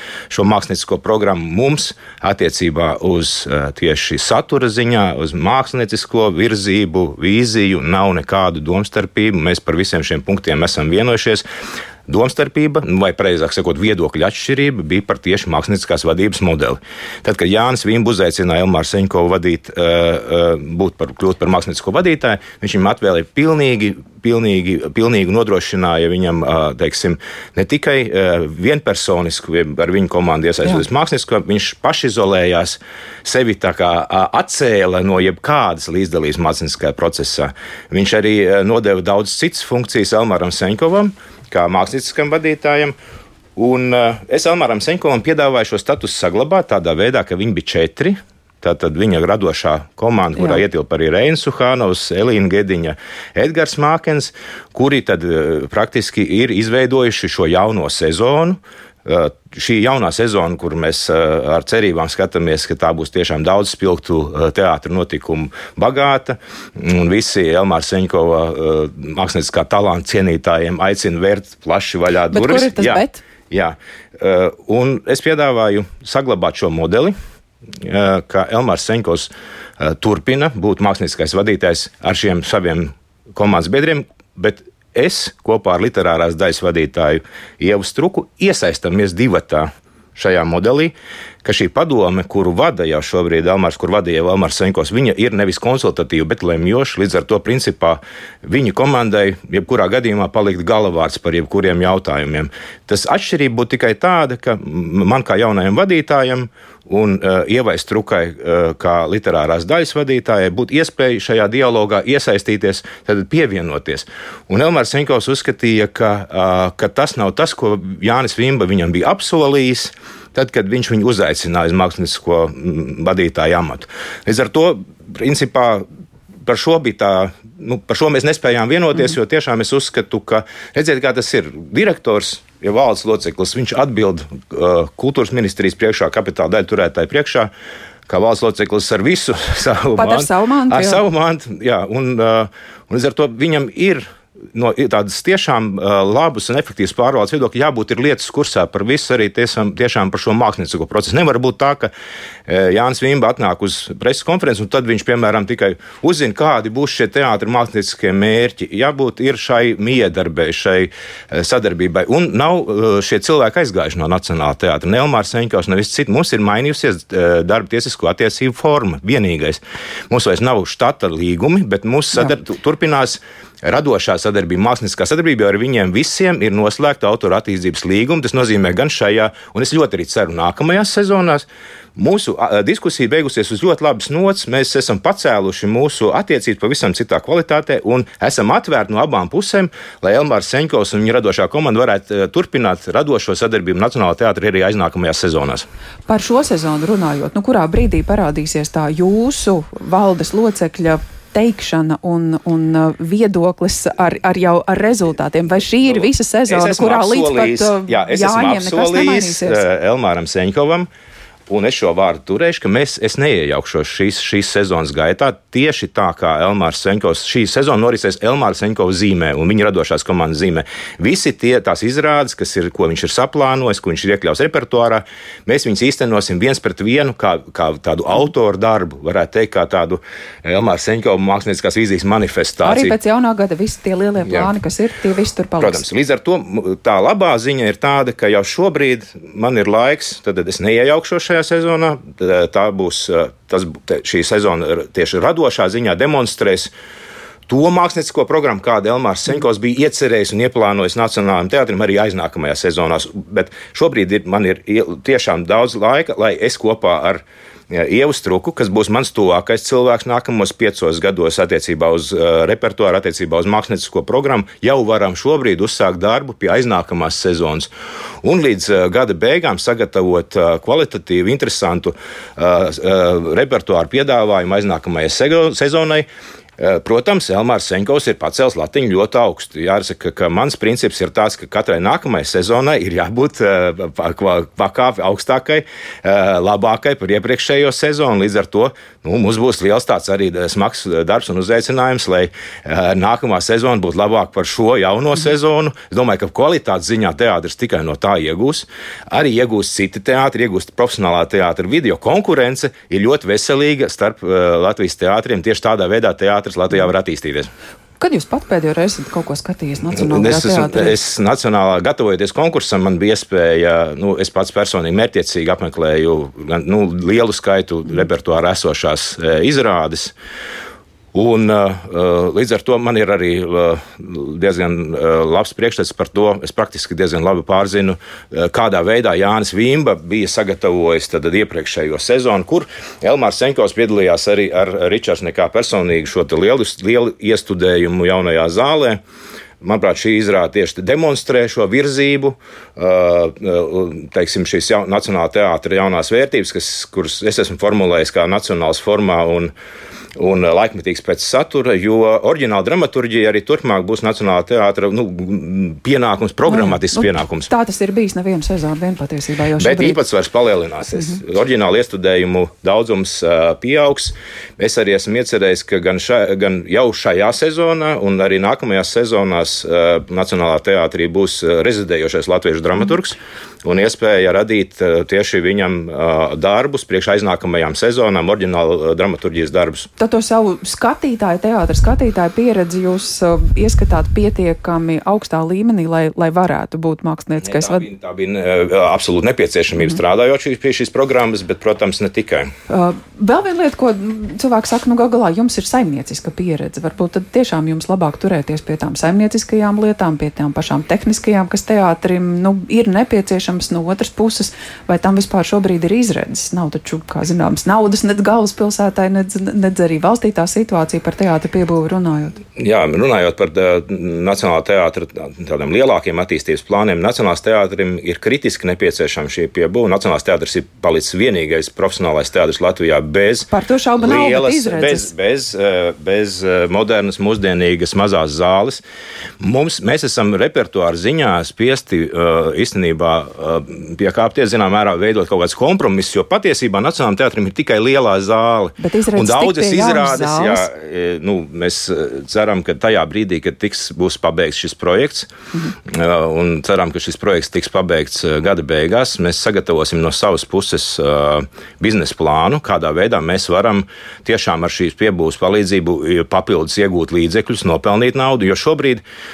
šo māksliniecisko programmu mums attiecībā uz uh, tieši satura ziņā, uz māksliniecisko virzību, vīziju, nav nekādu domstarpību. Mēs par visiem šiem punktiem esam vienojušies domstarpība, vai precīzāk sakot, viedokļa atšķirība bija par tieši mākslinieckās vadības modeli. Tad, kad Jānis Vīms uzaicināja Elmāru Seņkovu vadīt, uh, uh, būt par, kļūt par māksliniecisko vadītāju, viņš viņam atvēlēja pilnīgi pilnīgi, pilnīgi nodrošināja viņam, teiksim, ne tikai vienpersonisku, ar viņu komandu iesaistoties mākslinieci, viņš pašizolējās, sevi tā kā atcēla no jebkādas līdzdalības mākslinieckajā procesā. Viņš arī nodeva daudz citas funkcijas Elmaram Seņkovam kā mākslinieckam vadītājam. Un uh, es Elmāram Senkovam piedāvāju šo statusu saglabāt tādā veidā, ka viņi bija četri. Tātad viņa radošā komanda, kurā ietilpa arī Reinas Uhānovs, Elīna Gediņa, Edgars Mākens, kuri tad uh, praktiski ir izveidojuši šo jauno sezonu. Uh, šī jaunā sezona, kur mēs uh, ar cerībām skatāmies, ka tā būs tiešām daudz spilgtu uh, teātru notikumu bagāta, un visi Elmāra Seņkova mākslinieckā talanta cienītājiem aicina vērt plaši vaļā durvis. Jā, bet? jā, un es piedāvāju saglabāt šo modeli ka Elmārs Senkovs turpina būt mākslinieckais vadītājs ar šiem saviem komandas biedriem, bet es kopā ar literārās daļas vadītāju Ievu Struku iesaistamies divatā šajā modelī, ka šī padome, kuru vada jau šobrīd Elmārs, kur vadīja Elmārs Senkos, viņa ir nevis konsultatīva, bet lemjoša. Līdz ar to, principā, viņa komandai, jebkurā gadījumā, palikt galavārds par jebkuriem jautājumiem. Tas atšķirība būtu tikai tāda, ka man kā jaunajam vadītājam un uh, Ievai Strukai, uh, kā literārās daļas vadītājai, būtu iespēja šajā dialogā iesaistīties, tad pievienoties. Un Elmārs Senkovs uzskatīja, ka, uh, ka tas nav tas, ko Jānis Vimba viņam bija apsolījis. Tad, kad viņš viņu uzaicināja uz mākslinieko vadītāju amatu. Līdz ar to, principā, par šo bija tā nu, par šo mēs nespējām vienoties, mm. jo tiešām es uzskatu, ka, redziet, kā tas ir. Direktors, ja valdes loceklis, viņš atbild uh, kultūras ministrijas priekšā, kapitāla daļu turētāju priekšā. Kā valsts loceklis ar visu savu Pat mantu. Ar savu mantu. Ar savu mantu, jā. Un, uh, un līdz ar to viņam ir no tādas tiešām uh, labas un efektīvas pārvaldes viedokļa jābūt ir lietas kursā par visu, arī tiesam, tiešām par šo māksliniecisko procesu. Nevar būt tā, ka uh, Jānis Vimba atnāk uz preses konferenci un tad viņš, piemēram, tikai uzzina, kādi būs šie teātri mākslinieckie mērķi. Jābūt ir šai miedarbē, šai uh, sadarbībai. Un nav uh, šie cilvēki aizgājuši no Nacionālā teātra. Ne Elmārs Seņkaus, nevis citi. Mums ir mainījusies uh, darba tiesisko attiecību forma. Vienīgais. Mums vairs nav štata līgumi, bet mūsu sadar, turpinās radošā sadarbība, mākslinieckā sadarbība ar viņiem visiem ir noslēgta autora attīstības līguma. Tas nozīmē gan šajā, un es ļoti arī ceru nākamajās sezonās. Mūsu diskusija beigusies uz ļoti labas nots. Mēs esam pacēluši mūsu attiecības pavisam citā kvalitātē un esam atvērti no abām pusēm, lai Elmārs Seņkovs un viņa radošā komanda varētu a, turpināt radošo sadarbību Nacionālajā teātrī arī aiznākamajās sezonās. Par šo sezonu runājot, nu kurā brīdī parādīsies tā jūsu valdes locekļa teikšana un, un uh, viedoklis ar, ar jau ar rezultātiem? Vai šī ir visa sezona, kurā līdz pat uh, jā, jāņem nekas nemainīsies? Uh, Elmāram Seņkovam Un es šo vārdu turēšu, ka mēs, es neiejaukšos šīs, šīs sezonas gaitā. Tieši tā kā Elmārs Senkovs, šī sezona norisēs Elmāra Senkova zīmē un viņa radošās komandas zīmē. Visi tie tās izrādes, kas ir, ko viņš ir saplānojis, ko viņš ir iekļauts repertuārā, mēs viņus īstenosim viens pret vienu, kā, kā tādu autoru darbu, varētu teikt, kā tādu Elmāra Senkova mākslinieckās vīzijas manifestāciju. Arī pēc jaunā gada visi tie lielie plāni, Jā. kas ir, tie visi tur paliks. Protams, līdz ar to tā labā ziņa ir tāda, ka jau šobrīd man ir laiks, tad es neiejaukšos šajā šajā sezonā. Tā būs tas, šī sezona tieši radošā ziņā demonstrēs to māksliniecisko programmu, kādu Elmārs Senkovs bija iecerējis un ieplānojis Nacionālajiem teātrim arī aiznākamajās sezonās. Bet šobrīd ir, man ir tiešām daudz laika, lai es kopā ar viņu Ievu Struku, kas būs mans tuvākais cilvēks nākamos piecos gados attiecībā uz uh, repertuāru, attiecībā uz māksliniecisko programmu, jau varam šobrīd uzsākt darbu pie aiznākamās sezonas. Un līdz uh, gada beigām sagatavot uh, kvalitatīvu, interesantu repertuāru piedāvājumu aiznākamajai sezonai. Eh, protams, Elmārs Senkovs ir pacēlis latiņu ļoti augstu. Jāsaka, ka mans princips ir tāds, ka katrai nākamajai sezonai ir jābūt eh, pakāpi augstākai, eh, labākai par iepriekšējo sezonu. Līdz ar to nu, mums būs liels tāds arī smags darbs un uzaicinājums, lai nākamā sezona būtu labāka par šo jauno mm. sezonu. Es domāju, ka kvalitātes ziņā teātris tikai no tā iegūs. Arī iegūs citi teātri, iegūst profesionālā teātra video. Konkurence ir ļoti veselīga starp Latvijas teātriem tieši tādā veidā teātris teātris Latvijā var attīstīties. Kad jūs pat pēdējo reizi esat kaut ko skatījies Nacionālajā teātrī? Es, es nacionālā gatavojoties konkursam, man bija iespēja, nu, es pats personīgi mērķiecīgi apmeklēju nu, lielu skaitu repertuāra esošās e, izrādes. Un, uh, uh, līdz ar to man ir arī uh, diezgan labs priekšstats par to. Es praktiski diezgan labi pārzinu, kādā veidā Jānis Vimba bija sagatavojis iepriekšējo sezonu, kur Elmārs Senkovs piedalījās arī ar Ričards nekā personīgi šo lielu, lielu iestudējumu jaunajā zālē. Manuprāt, šī izrāde tieši demonstrē šo virzību, teiksim, šīs jaun, Nacionālā teātra jaunās vērtības, kas, kuras es esmu formulējis kā nacionāls formā. Un, un laikmetīgs pēc satura, jo oriģināla dramaturģija arī turpmāk būs Nacionālā teātra nu, pienākums, programmatisks nu, pienākums. Tā tas ir bijis nevienu sezonu vien patiesībā. Bet šobrīd... īpatsvars palielināsies. Mm -hmm. Oriģināla iestudējumu daudzums uh, pieaugs. Es arī esmu iecerējis, ka gan, ša, gan jau šajā sezonā, un arī nākamajās sezonās uh, Nacionālā teātrī būs rezidējošais latviešu dramaturgs. Mm -hmm un iespēja radīt tieši viņam darbus priekš aiznākamajām sezonām, oriģinālu dramaturgijas darbus. Tad to savu skatītāju, teātras skatītāju pieredzi jūs ieskatāt pietiekami augstā līmenī, lai, lai varētu būt mākslinieckais vadītājs? Tā bija, tā bija absolūti nepieciešamība mm strādājot pie šīs programmas, bet, protams, ne tikai. Uh, vēl viena lieta, ko cilvēki saka, nu, galā jums ir saimnieciska pieredze. Varbūt tad tiešām jums labāk turēties pie tām saimnieciskajām lietām, pie tām pašām tehniskajām, kas teātrim nu, ir nepieciešamas nepieciešams no otras puses, vai tam vispār šobrīd ir izredzes. Nav taču, kā zināms, naudas nedz galvaspilsētai, nedz, nedz arī valstī tā situācija par teātra piebūvi runājot. Jā, runājot par Nacionālā teātra tādiem lielākiem attīstības plāniem, Nacionālās teātrim ir kritiski nepieciešama šī piebūve. Nacionālās teātris ir palicis vienīgais profesionālais teātris Latvijā bez par to šaubu lielas, nav, bez, bez, bez modernas, mūsdienīgas mazās zāles. Mums, mēs esam repertuāra ziņā spiesti īstenībā piekāpties, zinām, mērā veidot kaut kāds kompromiss, jo patiesībā Nacionālajam teātrim ir tikai lielā zāle. Un daudzas izrādes, jā, e, nu, mēs e, ceram, ka tajā brīdī, kad tiks, būs pabeigts šis projekts, mhm. un ceram, ka šis projekts tiks pabeigts gada beigās, mēs sagatavosim no savas puses biznesa plānu, kādā veidā mēs varam tiešām ar šīs piebūves palīdzību papildus iegūt līdzekļus, nopelnīt naudu, jo šobrīd,